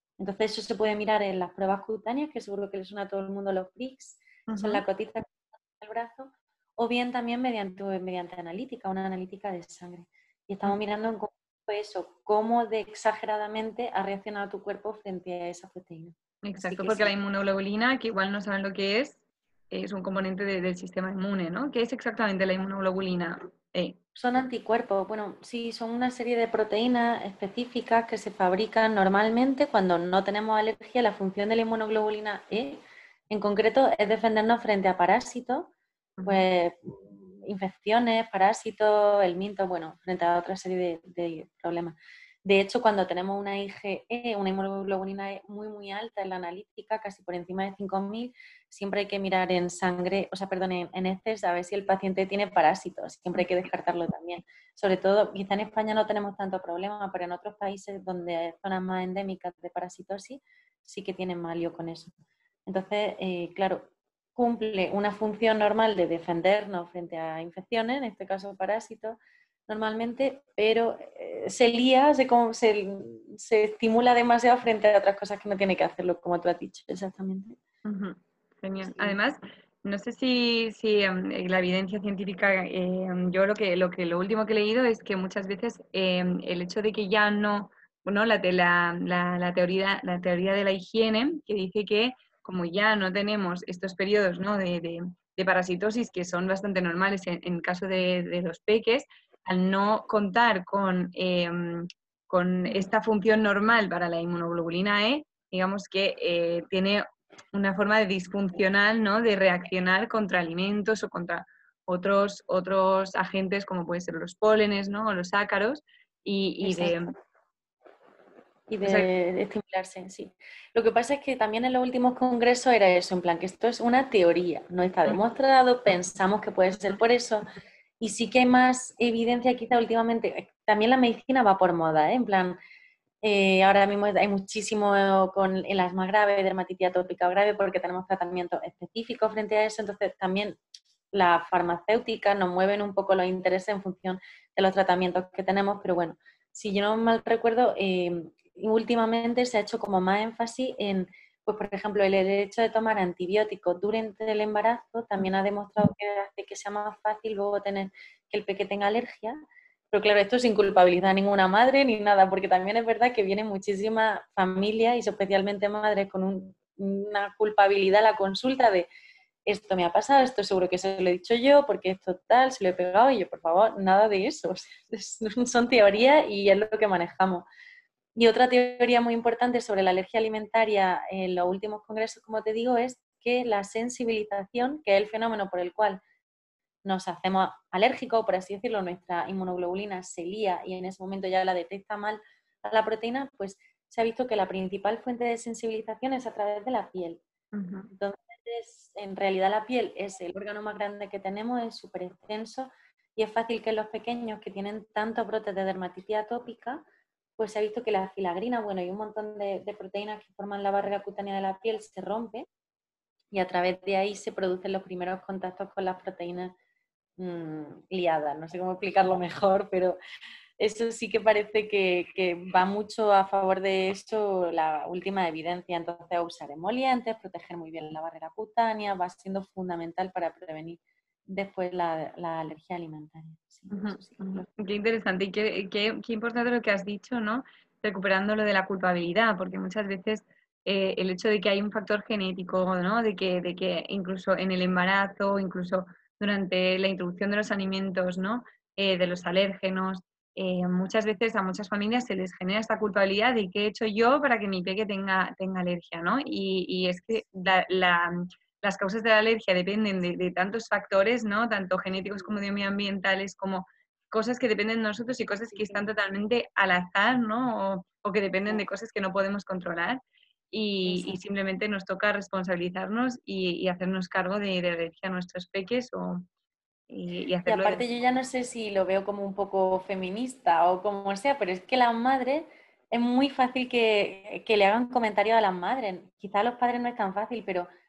Entonces, eso se puede mirar en las pruebas cutáneas, que seguro que les suena a todo el mundo los PRIX, son la cotita del brazo, o bien también mediante, mediante analítica, una analítica de sangre. Y estamos mirando en cómo eso, cómo de exageradamente ha reaccionado tu cuerpo frente a esa proteína. Exacto, porque la inmunoglobulina, que igual no saben lo que es, es un componente del sistema inmune, ¿no? ¿Qué es exactamente la inmunoglobulina? E? Son anticuerpos. Bueno, sí, son una serie de proteínas específicas que se fabrican normalmente cuando no tenemos alergia. La función de la inmunoglobulina E, en concreto, es defendernos frente a parásitos, pues infecciones, parásitos, el minto, bueno, frente a otra serie de problemas. De hecho, cuando tenemos una IgE, una inmunoglobulina E muy, muy alta en la analítica, casi por encima de 5.000, siempre hay que mirar en sangre, o sea, perdón, en, heces a ver si el paciente tiene parásitos. Siempre hay que descartarlo también. Sobre todo, quizá en España no tenemos tanto problema, pero en otros países donde hay zonas más endémicas de parasitosis, sí que tienen más lío con eso. Entonces, eh, claro, cumple una función normal de defendernos frente a infecciones, en este caso parásitos, normalmente, pero eh, se lía, se, se, estimula demasiado frente a otras cosas que no tiene que hacerlo, como tú has dicho, exactamente. Genial. Además, no sé si, si em, la evidencia científica, em, yo lo que, lo que lo último que he leído es que muchas veces em, el hecho de que ya no, bueno, la, la, la, teoría, la teoría de la higiene, que dice que como ya no tenemos estos periodos ¿no? de, de, parasitosis que son bastante normales en, en caso de, de, los peques, al no contar con, em, con esta función normal para la inmunoglobulina E, digamos que eh, tiene una forma de disfuncional, ¿no? De reaccionar contra alimentos o contra otros, otros agentes como pueden ser los pólenes, ¿no? O los ácaros y, de, y de, estimularse, sí. Lo que pasa es que también en los últimos congresos era eso, en plan que esto es una teoría, no está demostrado, pensamos que puede ser por eso, y sí que hay más evidencia quizá últimamente, eh, también la medicina va por moda, ¿eh? en plan, eh, ahora mismo hay muchísimo con, en las más graves, dermatitis atópica grave, porque tenemos tratamientos específicos frente a eso, entonces también las farmacéuticas nos mueven un poco los intereses en función de los tratamientos que tenemos, pero bueno, si yo no mal recuerdo, eh, últimamente se ha hecho como más énfasis en, pues por ejemplo, el hecho de tomar antibióticos durante el embarazo también ha demostrado que hace que sea más fácil luego tener que el peque tenga alergia. Pero claro, esto sin culpabilizar a ninguna madre ni nada, porque también es verdad que vienen muchísimas familias y especialmente madres con una culpabilidad a la consulta de esto me ha pasado, esto seguro que se lo he dicho yo, porque esto tal, se lo he pegado y yo, por favor, nada de eso. Son teorías y es lo que manejamos. Y otra teoría muy importante sobre la alergia alimentaria en los últimos congresos, como te digo, es que la sensibilización, que es el fenómeno por el cual nos hacemos alérgicos, por así decirlo, nuestra inmunoglobulina se lía y en ese momento ya la detecta mal a la proteína, pues se ha visto que la principal fuente de sensibilización es a través de la piel. Entonces, en realidad la piel es el órgano más grande que tenemos, es súper extenso y es fácil que los pequeños que tienen tantos brotes de dermatitis atópica, pues se ha visto que la filagrina, bueno, y un montón de, proteínas que forman la barrera cutánea de la piel se rompe y a través de ahí se producen los primeros contactos con las proteínas mm, liadas. No sé cómo explicarlo mejor, pero eso sí que parece que, va mucho a favor de eso la última evidencia. Entonces, usar emolientes, proteger muy bien la barrera cutánea, va siendo fundamental para prevenir después la, alergia alimentaria. Qué interesante y qué, qué, importante lo que has dicho, ¿no? Recuperando lo de la culpabilidad, porque muchas veces eh, el hecho de que hay un factor genético, ¿no? De que, de que incluso en el embarazo, incluso durante la introducción de los alimentos, ¿no? Eh, de los alérgenos, eh, muchas veces a muchas familias se les genera esta culpabilidad de qué he hecho yo para que mi peque tenga, tenga alergia, ¿no? Y, es que las causas de la alergia dependen de, tantos factores, ¿no? Tanto genéticos como medioambientales, como cosas que dependen de nosotros y cosas que están totalmente al azar, ¿no? O, que dependen de cosas que no podemos controlar. Y, simplemente nos toca responsabilizarnos y, hacernos cargo de, de alergia a nuestros peques o, y, aparte yo ya no sé si lo veo como un poco feminista o como sea, pero es que las madres es muy fácil que, le hagan comentarios a las madres. Quizá a los padres no es tan fácil, pero